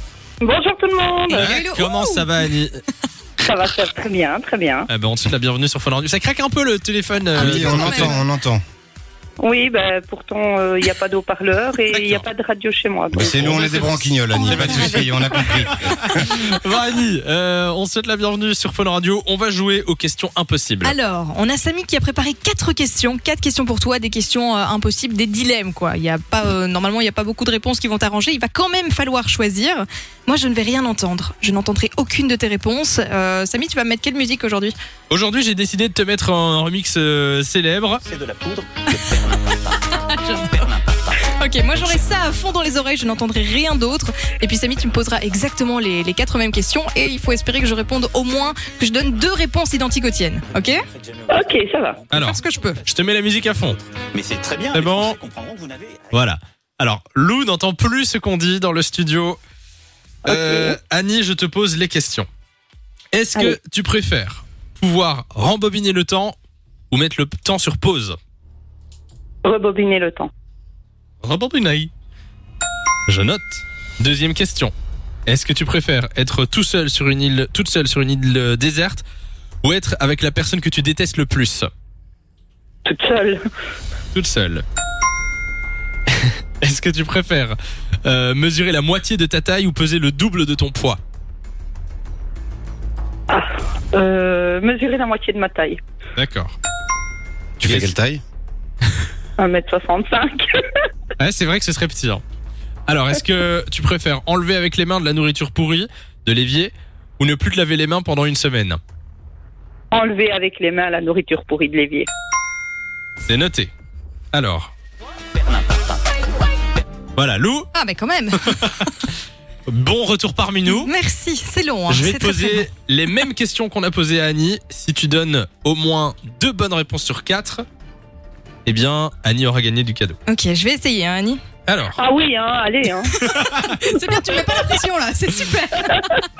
Bonjour tout le monde. Comment ça va Annie Ça va ça va très bien, très bien. ah ben, On te souhaite la bienvenue sur Fun Radio. Ça craque un peu le téléphone. euh, Ah Oui, on quand entend, même. on entend. Oui, ben, pourtant, euh, il n'y a pas d'eau-parleur et il n'y a D'accord. Bah, pas de radio chez moi. donc- Mais Bah, c'est nous, on est des branquignoles, Annie. Pas de soucis, on a compris. Bon, Annie, euh, on te souhaite la bienvenue sur Fun Radio. On va jouer aux questions impossibles. Alors, on a Samy qui a préparé quatre questions, quatre questions pour toi, des questions euh, impossibles, des dilemmes quoi. Il y a pas euh, normalement il y a pas beaucoup de réponses qui vont t'arranger. Il va quand même falloir choisir. Moi, je ne vais rien entendre. Je n'entendrai aucune de tes réponses. Euh, Samy, tu vas me mettre quelle musique aujourd'hui Aujourd'hui, j'ai décidé de te mettre un remix euh, célèbre. C'est de la poudre. Ok, moi j'aurai ça à fond dans les oreilles. Je n'entendrai rien d'autre. Et puis Samy, tu me poseras exactement les, les quatre mêmes questions et il faut espérer que je réponde au moins que je donne deux réponses identiques aux tiennes. Ok Ok, ça va. Alors, Parce que je peux. je te mets la musique à fond. Mais c'est très bien. C'est les bon. Français comprendront que vous n'avez- Voilà. Alors, Lou n'entend plus ce qu'on dit dans le studio. Euh, Annie, je te pose les questions. Est-ce que Allez. tu préfères pouvoir rembobiner le temps ou mettre le temps sur pause Rebobiner le temps. Rebobinaille. Je note. Deuxième question. Est-ce que tu préfères être tout seul sur une île, toute seule sur une île euh, déserte ou être avec la personne que tu détestes le plus Toute seule. Toute seule. Est-ce que tu préfères euh, mesurer la moitié de ta taille ou peser le double de ton poids Euh, mesurer la moitié de ma taille. D'accord. Tu fais quelle taille 1m65. Ouais, c'est vrai que ce serait petit. hein. Alors, est-ce que tu préfères enlever avec les mains de la nourriture pourrie, de l'évier, ou ne plus te laver les mains pendant une semaine Enlever avec les mains la nourriture pourrie de l'évier. C'est noté. Alors. Voilà, Lou, Ah mais quand même. bon retour parmi nous. Merci. C'est long. hein, Je vais c'est te très, très long. poser les mêmes questions qu'on a posées à Annie. Si tu donnes au moins deux bonnes réponses sur quatre, eh bien, Annie aura gagné du cadeau. Ok, je vais essayer, hein, Annie. Alors, Ah oui, hein, allez. Hein. C'est bien, tu me mets pas la pression là, c'est super.